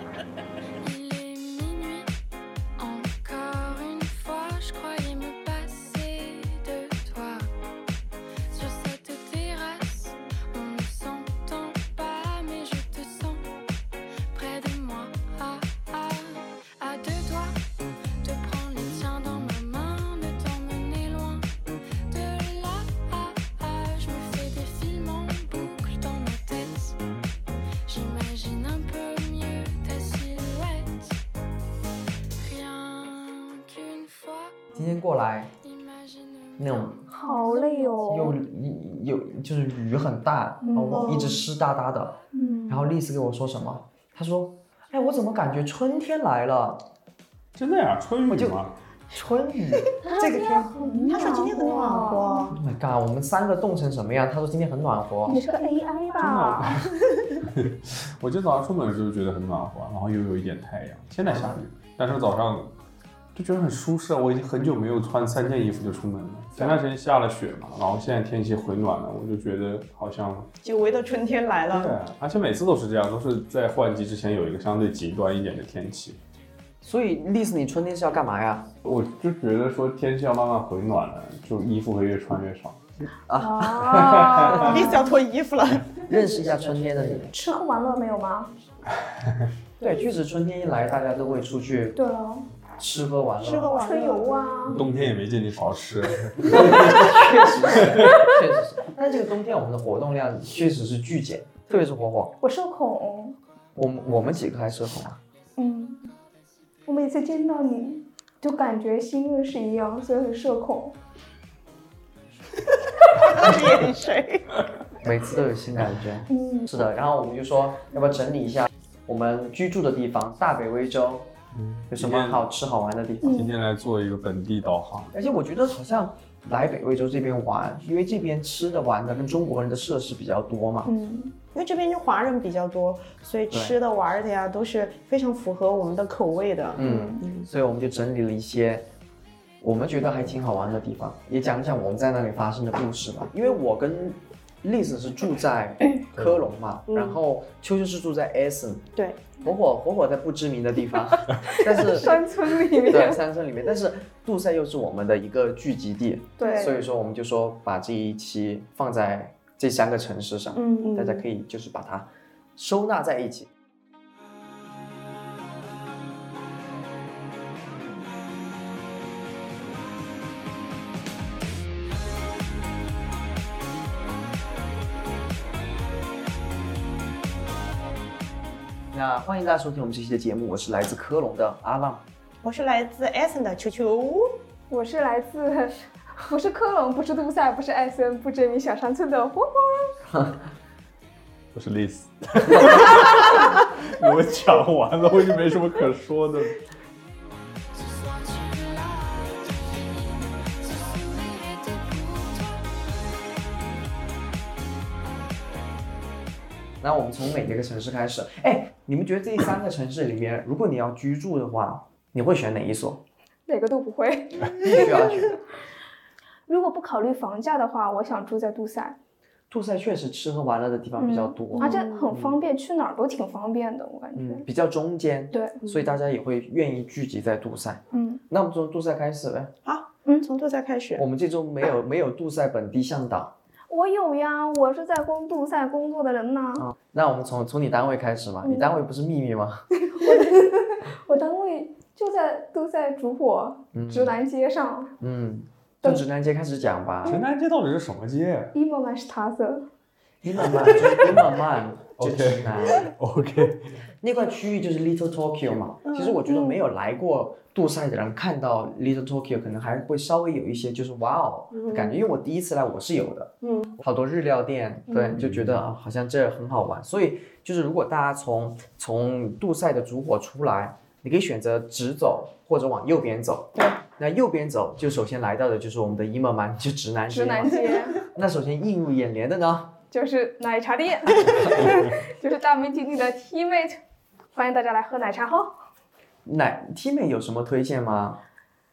Il est minuit, encore une fois, je croyais me passer de toi. Sur cette terrasse, on ne s'entend pas, mais je te sens près de moi. Ah, ah, à deux doigts, de prendre les tiens dans ma main, de t'emmener loin. De là, ah, ah, je me fais des films en boucle dans ma tête. J'imagine un peu mieux ta silhouette. Rien qu'une fois, 今天过来 imagine 那种好累又哦。又就是雨很大，然后我一直湿哒哒的。嗯然后丽丝给我说什么？她说：“哎，我怎么感觉春天来了？真的呀，春我雨就嘛，春雨这个天。嗯他说今天很暖和， ”Oh my god！我们三个冻成什么样？她说今天很暖和。你是个 AI 啊吧？ 我今天早上出门的时候觉得很暖和，然后又有一点太阳。现在下雨，但是早上就觉得很舒适。我已经很久没有穿三件衣服就出门了。前段时间下了雪嘛，然后现在天气回暖了，我就觉得好像久违的春天来对啊了。，而且每次都是这样，都是在换季之前有一个相对极端一点的天气。所以丽丝，你春天是要干嘛呀？我就觉得说天气要慢慢回暖了，就衣服会越穿越少。 啊，丽丝要脱衣服了，认识一下春天的你。吃喝玩乐没有吗？对，确实春天一来，大家都会出去对啊，吃喝玩乐。吃喝玩春乐。游啊，冬天也没见你少 吃，确实是，确实是。但这个冬天我们的活动量确实是巨减，特别是火火，我社恐。我们我们几个还社恐啊。嗯，我每次见到你就感觉心认识一样，所以很社恐。眼 神。每次都有新感觉。嗯，是的，然后我们就说，要不要整理一下我们居住的地方，大北威州有什么好吃好玩的地方？今天来做一个本地导航。而且我觉得好像来北威州这边玩，因为这边吃的玩的跟中国人的设施比较多嘛。嗯，因为这边就华人比较多，所以吃的玩的呀都是非常符合我们的口味的。嗯，所以我们就整理了一些我们觉得还挺好玩的地方，也讲一讲我们在那里发生的故事吧。因为我跟丽子是住在科隆嘛，然后秋秋是住在 Essen，对，火火火火在不知名的地方，但是山村里对面，山村里面，但是杜塞又是我们的一个聚集地，对所以说我们就说把这一期放在这三个城市上，嗯大家可以就是把它收纳在一起。那欢迎大家收听我们这期的节目，我是来自科隆的阿浪。我是来自 Essen 的球球。我是来自， 不是科隆，不是杜塞，不是艾森，不知名小山村的火火。我是 Liz。你们讲完了，我就没什么可说的。 ce soir tu es là. Ce sourire était pour toi. 那我们从哪一个城市开始？哎，你们觉得这三个城市里面，如果你要居住的话，你会选哪一所？哪个都不会。必须要选。如果不考虑房价的话，我想住在杜塞，杜塞确实吃喝玩乐的地方比较多，嗯而且嗯很方便，去哪儿都挺方便的，我感觉。嗯，比较中间，对，所以大家也会愿意聚集在杜塞。嗯，那我们从杜塞开始呗。好，嗯从杜塞开始我。们这周没有没有杜塞本地向导我有呀，我是在工杜塞工作的人呐。啊，那我们从从你单位开始嘛，嗯你单位不是秘密吗？我单位就在杜塞主火嗯直南街上嗯，从直男街开始讲吧。嗯城南街到底是什么街伊莫曼施塔瑟。你慢慢，就是你慢慢，就 OK 直男。 ？OK，那块区域就是 Little Tokyo 嘛。其实我觉得没有来过杜塞的人看到 Little Tokyo，可能还会稍微有一些就是哇哦的感觉，因为我第一次来我是有的，嗯，好多日料店，对，就觉得啊好像这很好玩。所以就是如果大家从从杜塞的主火出来，你可以选择直走或者往右边走。对，那右边走就首先来到的就是我们的伊莫曼，就直男街直嘛南 街那首先映入眼帘的呢，就是奶茶店， 就是大名鼎鼎的 T Mate，欢迎大家来喝奶茶哈。奶 T 妹有什么推荐吗？